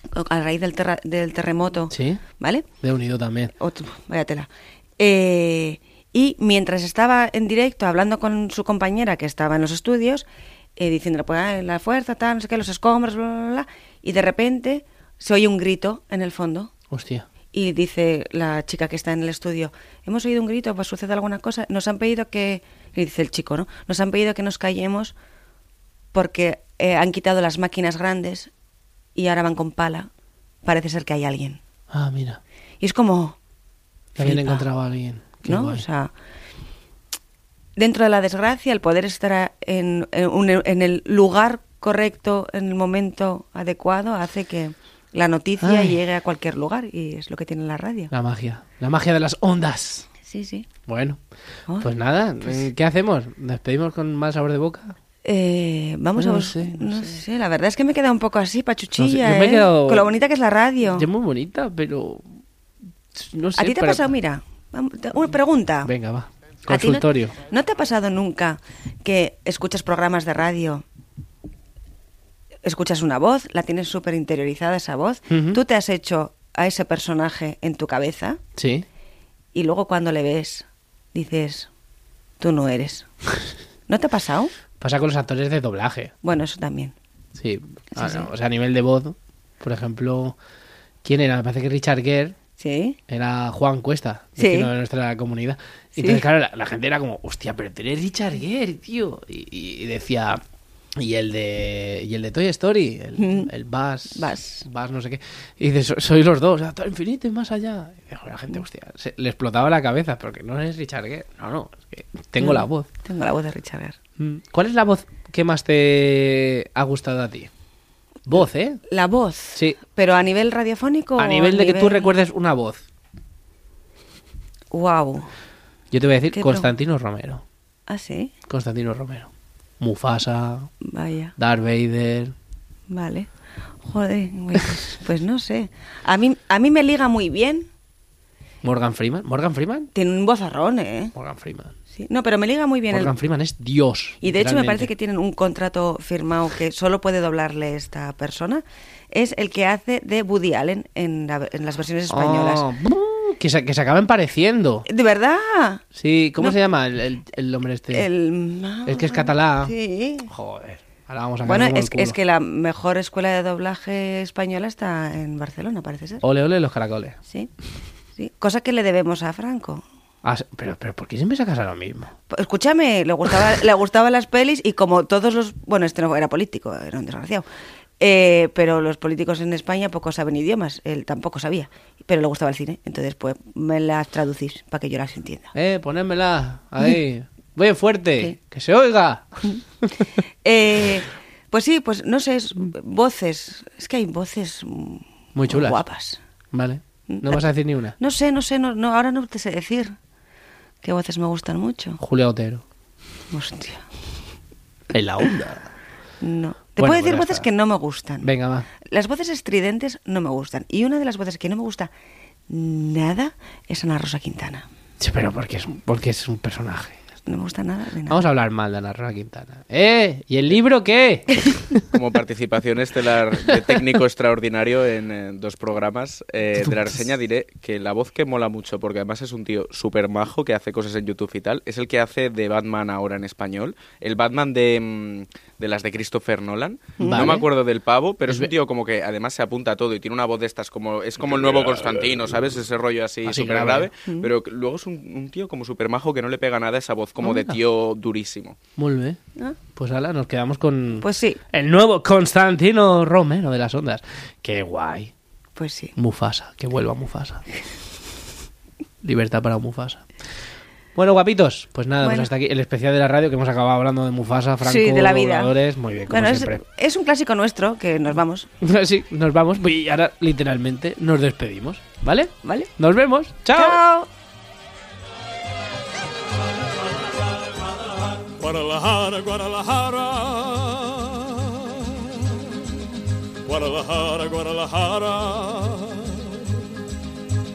o- a raíz del, terra- del terremoto, sí. ¿vale? De unido también. Otro- vaya tela. Eh, y mientras estaba en directo hablando con su compañera que estaba en los estudios, eh, diciéndole, pues ah, la fuerza, tal, no sé qué, los escombros, bla, bla, bla, bla, y de repente se oye un grito en el fondo. Hostia. Y dice la chica que está en el estudio, hemos oído un grito, pues sucede alguna cosa. Nos han pedido que, y dice el chico, ¿no? Nos han pedido que nos callemos porque eh, han quitado las máquinas grandes y ahora van con pala. Parece ser que hay alguien. Ah, mira. Y es como, También Flipa. encontraba a alguien. Qué ¿no? guay. O sea, dentro de la desgracia, el poder estar en, en un- en el lugar correcto, en el momento adecuado, hace que la noticia Ay. Ah. llegue a cualquier lugar y es lo que tiene la radio. La magia. La magia de las ondas. Sí, sí. Bueno, Ay, pues nada, eh, ¿qué hacemos? ¿Despedimos con más sabor de boca? Eh, vamos Ah, No a sé, buscar. no No, sé. la verdad es que me he quedado un poco así, pachuchilla, No sé, yo me he ¿eh? quedado- con lo bonita que es la radio. Es muy bonita, pero. No sé. ¿A ti te ha para- pasado, mira, vamos, te- una pregunta? Venga, va. ¿A ti no- Consultorio. No, te ha pasado nunca que escuchas programas de radio? Escuchas una voz, la tienes súper interiorizada esa voz. Ujú. Tú te has hecho a ese personaje en tu cabeza Sí. y luego cuando le ves dices, tú no eres. ¿No te ha pasado? Pasa con los actores de doblaje. Bueno, eso también. Sí. Ah, sí. no, O sea, a nivel de voz, por ejemplo, ¿quién era? Me parece que Richard Gere ¿Sí? era Juan Cuesta, Sí. vecino de nuestra comunidad. Y Sí. entonces, claro, la, la gente era como, hostia, pero tú eres Richard Gere, tío. Y, y- y decía, y el de y el de Toy Story, el, Mm. el Buzz, Buzz. Buzz no sé qué. Y dice, "So- sois los dos, hasta el infinito y más allá. Y dijo la gente, hostia, se- le explotaba la cabeza, porque no eres Richard Gere. No, no, es que Mm. tengo la voz. Tengo la voz de Richard Gere. Mm. ¿Cuál es la voz que más te ha gustado a ti? Voz, ¿eh? La voz. Sí. Pero a nivel radiofónico. A nivel de que tú recuerdes una voz. Wow. Yo te voy a decir ¿Qué pro- Constantino Romero. Ah, sí. Constantino Romero. Mufasa, Vaya. Darth Vader. Vale. Joder, güey, pues, pues no sé. A mí, a mí me liga muy bien. Morgan Freeman. ¿Morgan Freeman? Tiene un vozarrón, ¿eh? Morgan Freeman. Sí. No, pero me liga muy bien. el- Morgan Freeman es Dios. Y de hecho me literalmente. parece que tienen un contrato firmado que solo puede doblarle esta persona. Es el que hace de Woody Allen en, la- en las versiones españolas. Ah, que, se, que se acaban pareciendo. De verdad. Sí, ¿cómo No. se llama el, el- el hombre este? El... El que es catalán. Sí. Joder. Ahora vamos a Bueno, caer como el es, es culo. que la mejor escuela de doblaje española está en Barcelona, parece ser. Ole, ole los caracoles. Sí. sí. Cosa que le debemos a Franco. Ah, sí, pero, pero ¿por qué siempre sacas a lo mismo? Escúchame, le gustaba, le gustaban las pelis y como todos los, bueno, este no era político, era un desgraciado. Eh, pero los políticos en España poco saben idiomas, él tampoco sabía, pero le gustaba el cine, entonces pues me las traducís para que yo las entienda. Eh, ponédmela ahí. Bien fuerte, que se oiga. Eh, pues sí, pues no sé, es- voces. Es que hay voces mm, Mm. Muy chulas. guapas. Vale. No vas a decir ni una. No sé, no sé, no, no, ahora no te sé decir qué voces me gustan mucho. Julia Otero. Hostia, En la onda. no. Te Bueno, puedo pues decir ya voces está. que no me gustan. Venga, va. Las voces estridentes no me gustan. Y una de las voces que no me gusta nada es Ana Rosa Quintana. Sí, pero porque es, porque es un personaje. No me gusta nada de nada. Vamos a hablar mal de Ana Rosa Quintana. ¿Eh? ¿Y el libro qué? Como participación estelar de técnico extraordinario en eh, dos programas eh, de la reseña diré que la voz que mola mucho, porque además es un tío súper majo que hace cosas en YouTube y tal, es el que hace de Batman ahora en español. El Batman de, mm, de las de Christopher Nolan. No Vale. me acuerdo del pavo, pero es Es un tío como que además se apunta a todo y tiene una voz de estas como... Es como el nuevo Constantino, ¿sabes? Ese rollo así Así súper grave. grave. Pero que luego es un, un tío como súper majo que no le pega nada esa voz como Ah, de mira. tío durísimo. Muy bien. Ah. Pues ala, nos quedamos con Pues sí, el nuevo Constantino Romero de las ondas. Qué guay. pues Mm, sí. Mufasa, que vuelva Mufasa. Libertad para Mufasa. Bueno, guapitos, pues nada, pues Bueno. hasta aquí el especial de la radio que hemos acabado hablando de Mufasa, Franco, sí, de la vida. dobladores, muy bien, como Bueno, es, siempre. es un clásico nuestro que nos vamos, Sí, nos vamos y ahora literalmente nos despedimos, ¿vale? ¿vale? Nos vemos, chao. ¡Chao! Guadalajara, Guadalajara. Guadalajara, Guadalajara.